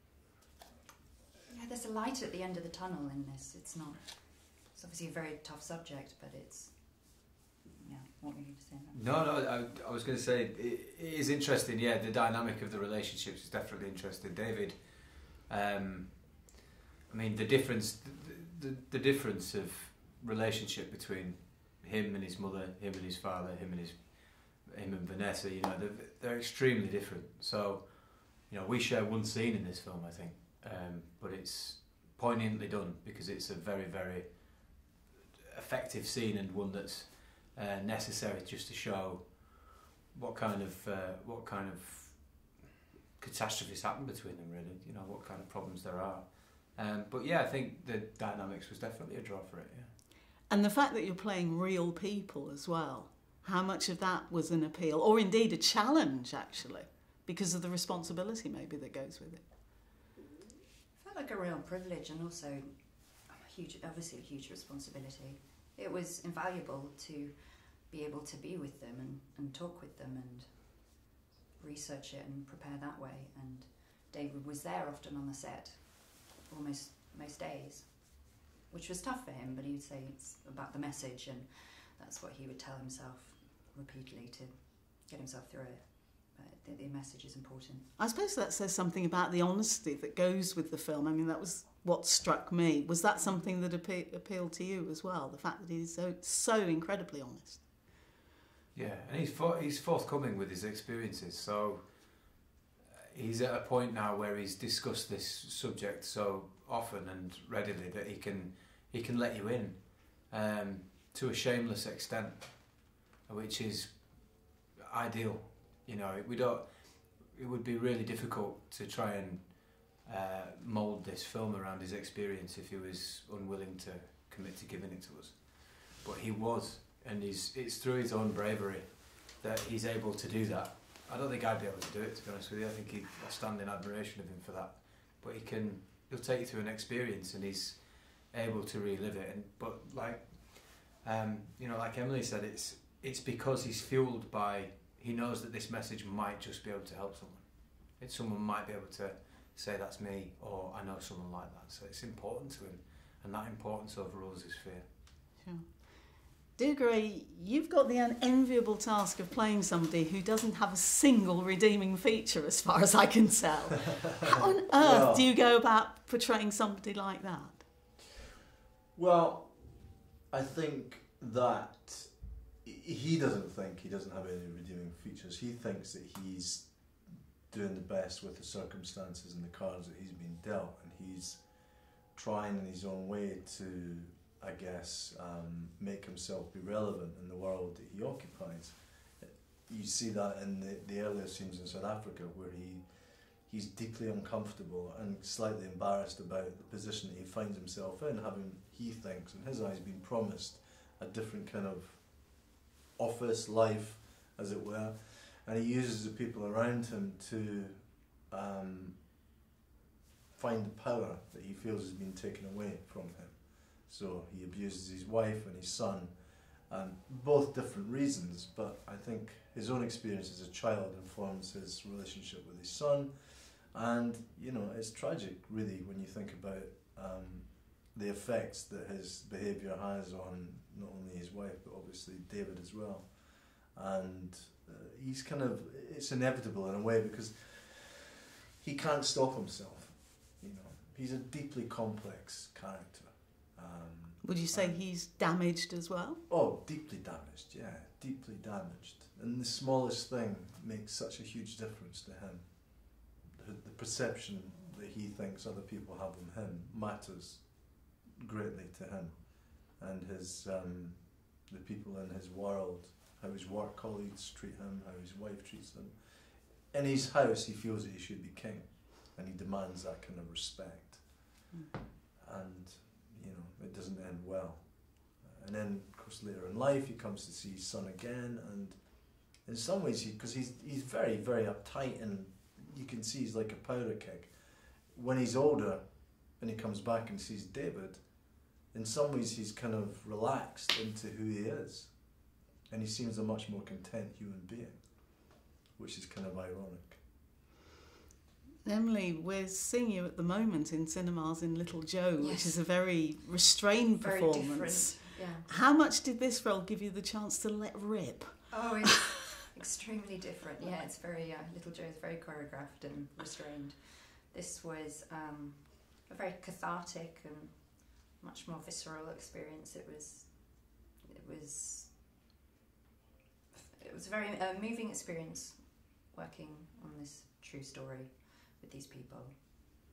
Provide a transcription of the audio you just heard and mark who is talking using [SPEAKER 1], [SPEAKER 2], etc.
[SPEAKER 1] Yeah, there's a light at the end of the tunnel in this. It's not. It's obviously a very tough subject, but it's.
[SPEAKER 2] No, no, I, I was going to say it, it is interesting. Yeah, the dynamic of the relationships is definitely interesting. David, um, I mean, the difference, the, the, the difference of relationship between him and his mother, him and his father, him and his, him and Vanessa. You know, they're, they're extremely different. So, you know, we share one scene in this film, I think, um, but it's poignantly done because it's a very, very effective scene and one that's uh, necessary just to show what kind of uh, what kind of catastrophes happen between them. Really, you know what kind of problems there are. Um, but yeah, I think the dynamics was definitely a draw for it. Yeah.
[SPEAKER 3] And the fact that you're playing real people as well, how much of that was an appeal, or indeed a challenge actually, because of the responsibility maybe that goes with it?
[SPEAKER 1] felt like a real privilege and also a huge, obviously a huge responsibility. It was invaluable to be able to be with them and, and talk with them and research it and prepare that way. And David was there often on the set, almost most days, which was tough for him, but he would say it's about the message, and that's what he would tell himself repeatedly to get himself through it. But the, the message is important.
[SPEAKER 3] I suppose that says something about the honesty that goes with the film. I mean, that was what struck me. Was that something that appe- appealed to you as well? The fact that he's so so incredibly honest.
[SPEAKER 2] Yeah, and he's for, he's forthcoming with his experiences. So uh, he's at a point now where he's discussed this subject so often and readily that he can he can let you in um, to a shameless extent, which is ideal. You know, we don't. It would be really difficult to try and uh, mould this film around his experience if he was unwilling to commit to giving it to us. But he was, and he's, it's through his own bravery that he's able to do that. I don't think I'd be able to do it, to be honest with you. I think he, I stand in admiration of him for that. But he can, he'll take you through an experience, and he's able to relive it. And but like, um, you know, like Emily said, it's it's because he's fueled by he knows that this message might just be able to help someone. It someone might be able to say that's me or I know someone like that. So it's important to him, and that importance overrules his fear.
[SPEAKER 3] Sure. Dougray, you've got the unenviable task of playing somebody who doesn't have a single redeeming feature, as far as I can tell. How on earth
[SPEAKER 4] Well-
[SPEAKER 3] do you go about portraying somebody like that?
[SPEAKER 4] Well, I think that he doesn't think he doesn't have any redeeming features. He thinks that he's doing the best with the circumstances and the cards that he's been dealt, and he's trying in his own way to, I guess, um, make himself be relevant in the world that he occupies. You see that in the, the earlier scenes in South Africa where he he's deeply uncomfortable and slightly embarrassed about the position that he finds himself in, having, he thinks, in his eyes, been promised a different kind of office life, as it were. And he uses the people around him to um, find the power that he feels has been taken away from him. So he abuses his wife and his son, and both different reasons, but I think his own experience as a child informs his relationship with his son. And you know, it's tragic, really, when you think about um, the effects that his behaviour has on not only his wife but obviously David as well. And uh, he's kind of it's inevitable in a way because he can't stop himself. You know, he's a deeply complex character. Um,
[SPEAKER 3] Would you say he's damaged as well?
[SPEAKER 4] Oh, deeply damaged, yeah, deeply damaged. And the smallest thing makes such a huge difference to him. The, the perception that he thinks other people have of him matters greatly to him. And his, um, the people in his world, how his work colleagues treat him, how his wife treats him. In his house, he feels that he should be king, and he demands that kind of respect. Hmm. And, you know, it doesn't end well. And then, of course, later in life, he comes to see his son again, and in some ways, because he's he's very very uptight, and you can see he's like a powder keg. When he's older, and he comes back and sees David, in some ways he's kind of relaxed into who he is, and he seems a much more content human being, which is kind of ironic.
[SPEAKER 3] Emily, we're seeing you at the moment in cinemas in Little Joe, which is a very restrained
[SPEAKER 1] Very
[SPEAKER 3] performance.
[SPEAKER 1] different. Yeah.
[SPEAKER 3] How much did this role give you the chance to let rip?
[SPEAKER 1] Oh, it's extremely different. Yeah, it's very uh, Little Joe is very choreographed and restrained. This was um, a very cathartic and much more visceral experience. It was, it was, it was a very uh, moving experience working on this true story with these people.